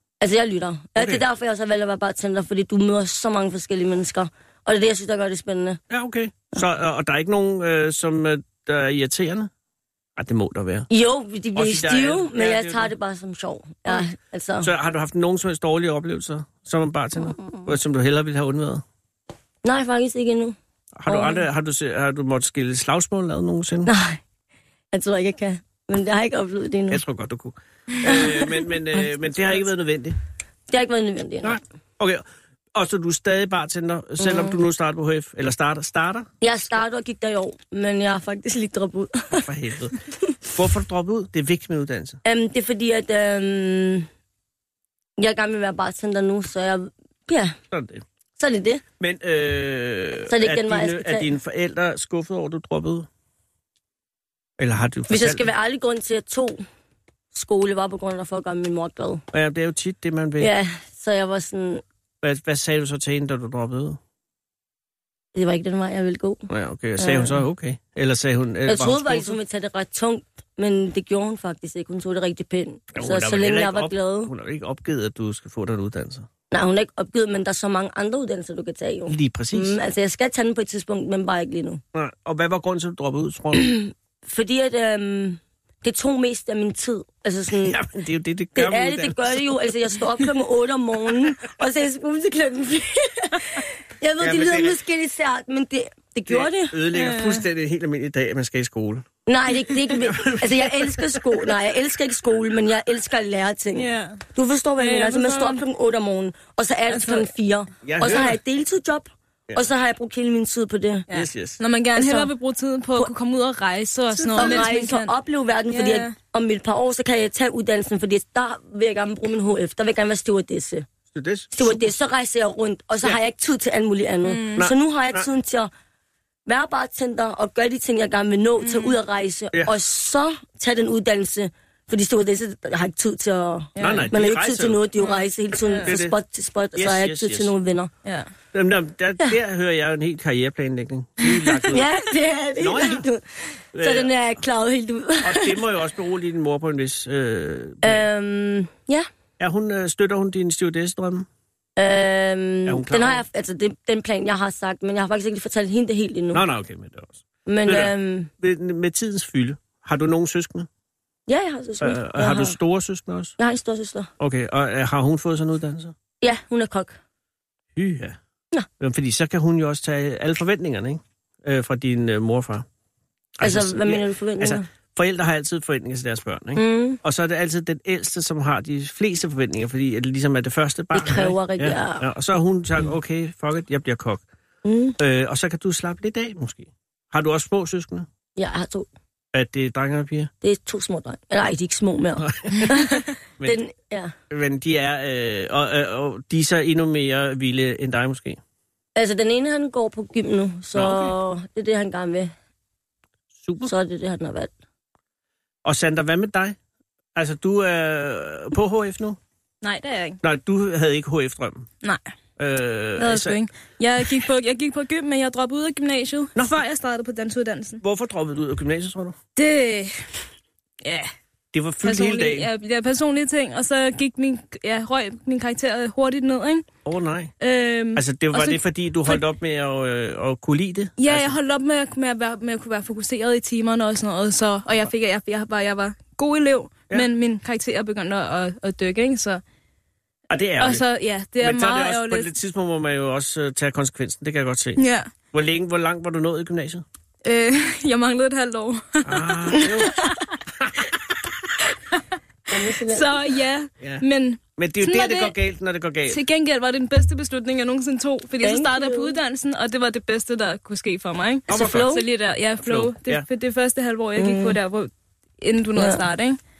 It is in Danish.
Altså, jeg lytter. Okay. Ja, Okay. det er derfor, jeg også har valgt at være bartender, fordi du møder så mange forskellige mennesker. Og det er det, jeg synes, der gør det spændende. Ja, okay. Så, og, og der er ikke nogen, øh, som øh, der er irriterende? Ej, det må der være. Jo, de bliver Også de, der er- stive, men ja, jeg det er tager det. det bare som sjov. Ja, altså. Så har du haft nogen som helst dårlige oplevelser som en bartender, mm. som du hellere ville have undværet? Nej, faktisk ikke endnu. Har du, Åh. aldrig, har du, se- har du måttet skille slagsmål ad nogensinde? Nej, jeg tror ikke, jeg kan. Men jeg har ikke oplevet det endnu. Jeg tror godt, du kunne. øh, men, men, øh, men det har ikke været nødvendigt. Det har ikke været nødvendigt endnu. Nej. Okay, og så er du stadig bartender, Mm. selvom du nu starter på HF? Eller starter? Starter? Jeg startede og gik der i år, men jeg har faktisk lige droppet ud. For helvede. Hvorfor er du droppet ud? Det er vigtigt med uddannelse. um, det er fordi, at um, jeg er i gang med at være bartender nu, så jeg... Ja, Sådan det. så er det det. Men øh, Så er det ikke er, den vej, jeg dine, skal er tage. dine forældre skuffet over, at du droppede ud? Eller har du Hvis jeg fortalt skal være ærlig, grund til, at to skole var på grund af, for at gøre min mor glad. dem? Ja, det er jo tit det, man vil. Ja, så jeg var sådan... Hvad, hvad sagde du så til hende, da du droppede ud? Det var ikke den vej, jeg ville gå. Ja, okay. Sagde hun så okay? Eller sagde hun... Mm. Øh. Jeg troede ligesom- faktisk, hun ville tage det ret tungt, men det gjorde hun faktisk ikke. Hun tog det rigtig pænt. Så, så længe jeg var glad. Hun har ikke opgivet, at du skal få den uddannelse. Nej, hun er ikke opgivet, men der er så mange andre uddannelser, du kan tage jo. Lige præcis. Mm, altså, jeg skal tage den på et tidspunkt, men bare ikke lige nu. Mm. Og hvad var grunden til, at du droppede ud, tror du? Mm. Fordi at, øhm, det tog mest af min tid. Altså sådan, ja, Jamen, det er jo det, det gør det med er det, det uddannelse. gør det jo. Altså, jeg står op klokken 8 om morgenen, og så er jeg spole til klokken 4. jeg ved, Ja, ja, det men det er- lyder måske lidt sært, men det, det gjorde det. Øh. Det ødelægger fuldstændig en helt almindelig dag, at man skal i skole. Nej, det, det er ikke... Altså, jeg elsker skole. Nej, jeg elsker ikke skole, men jeg elsker at lære ting. Ja. Du forstår, hvad jeg Ja, mener. jeg Altså, man står forstår Altså, op klokken 8 om morgenen, og så er det klokken 4. Jeg Og så hører har jeg det. et deltidsjob, og så har jeg brugt hele min tid på det. Ja. Yes, yes. Når man gerne Altså- altså, hellere vil bruge tiden på at kunne komme ud og rejse og sådan og noget, mens man rejse og kan. opleve verden, fordi Ja. at om et par år, så kan jeg tage uddannelsen, fordi der vil jeg gerne bruge min HF, der vil jeg gerne være stewardesse. Så det, Stewardesse, så rejser jeg rundt, og så har jeg ikke tid til alt muligt andet. Mm. Så nu har jeg tiden til at være bartender og gøre de ting, jeg gerne vil nå, mm. tage ud og rejse, Ja. yeah. og så tage den uddannelse, fordi stewardesse har ikke tid til at... Yeah. nej, nej, Man de har ikke tid rejser til jo. noget, de jo rejser hele tiden er fra det. spot til spot, og Yes, så har jeg ikke yes, tid yes. til nogen venner. Ja. Jamen, der, der, der hører jeg jo en helt karriereplanlægning. Lige lagt ud. Ja, det er det. Nå, ja. helt ud. Så Ja, ja. den er klaret helt ud. Og det må jo også berolige din mor på en vis... Øh, øhm, ja. er hun, øh, støtter hun din stewardess-drømme? Øhm, hun klar den har over jeg, altså det, den plan, jeg har sagt, men jeg har faktisk ikke lige fortalt hende det helt endnu. Nå, nej, okay, men det er også. men det er øhm, Med, med tidens fylde, har du nogen søskende? ja, jeg har søster. Øh, jeg har du store søskende også? Jeg har en storsøster. Okay, og øh, har hun fået sådan en uddannelse? Ja, hun er kok. Hyha. Nå. Jamen, fordi så kan hun jo også tage alle forventningerne, ikke? Øh, fra din øh, morfar. Altså, hvad ja, mener du forventninger? Altså, forældre har altid forventninger til deres børn, ikke? mm, Og så er det altid den ældste, som har de fleste forventninger, fordi at det ligesom er det første barn. kræver ikke? rigtig- ja. ja. ja. Og så har hun sagt, okay, fuck it, jeg bliver kok. mm. Øh, og så kan du slappe lidt af, måske. Har du også små søskende? Ja, jeg har to. At det er drenge og piger? Det er to små drenge. Nej, de er ikke små mere. Men- den, ja. Men de er, øh, og, øh, og de er så endnu mere vilde end dig, måske. Altså, den ene, han går på gym nu, så Nå, det er det, han gerne vil. Super. Så er det det, han har valgt. Og Sandra, hvad med dig? Altså, du er på HF nu? Nej, det er jeg ikke. Nej, du havde ikke HF-drømmen. Nej, Øh, det havde jeg sgu ikke. Jeg gik, på, jeg gik på gym, men jeg droppede ud af gymnasiet, Nå. Nå. før jeg startede på dansuddannelsen. Hvorfor droppede du ud af gymnasiet, tror du? Det... Ja, Det var fyldt hele personlige, dagen. Åh, ja, ja, personlige ting, og så gik min, ja, røg min karakter hurtigt ned, ikke? oh, nej. Øhm, Altså, det var Og så, så- det, fordi du holdt op med at, øh, at kunne lide det? Ja, altså, jeg holdt op med, at- med, at, være, med at kunne være fokuseret i timerne og sådan noget, så, og jeg, fik, jeg, jeg, var, jeg var god elev, Ja. ja. men min karakter begyndte at, at, at dykke, ikke? Så, Og det er og ærgerligt. så, ja, det er Men så er meget det også på ærgerligt. et tidspunkt, hvor man jo også øh, tager konsekvensen. Det kan jeg godt se. Ja, Hvor, længe, hvor langt var du nået i gymnasiet? øh, jeg manglede et halvt år. Ah, det er jo, så ja, Ja. ja. men men det er jo Sådan der, var det det. går galt, når det går galt. til gengæld var det den bedste beslutning, jeg nogensinde tog, fordi så Thank startede jeg på you. uddannelsen, og det var det bedste, der kunne ske for mig, ikke? Altså flow? Så lige der, ja, flow. Flow, flow. Det, ja. Mm. ja. det første halvår, jeg gik på der, hvor, inden du nåede at starte, ikke?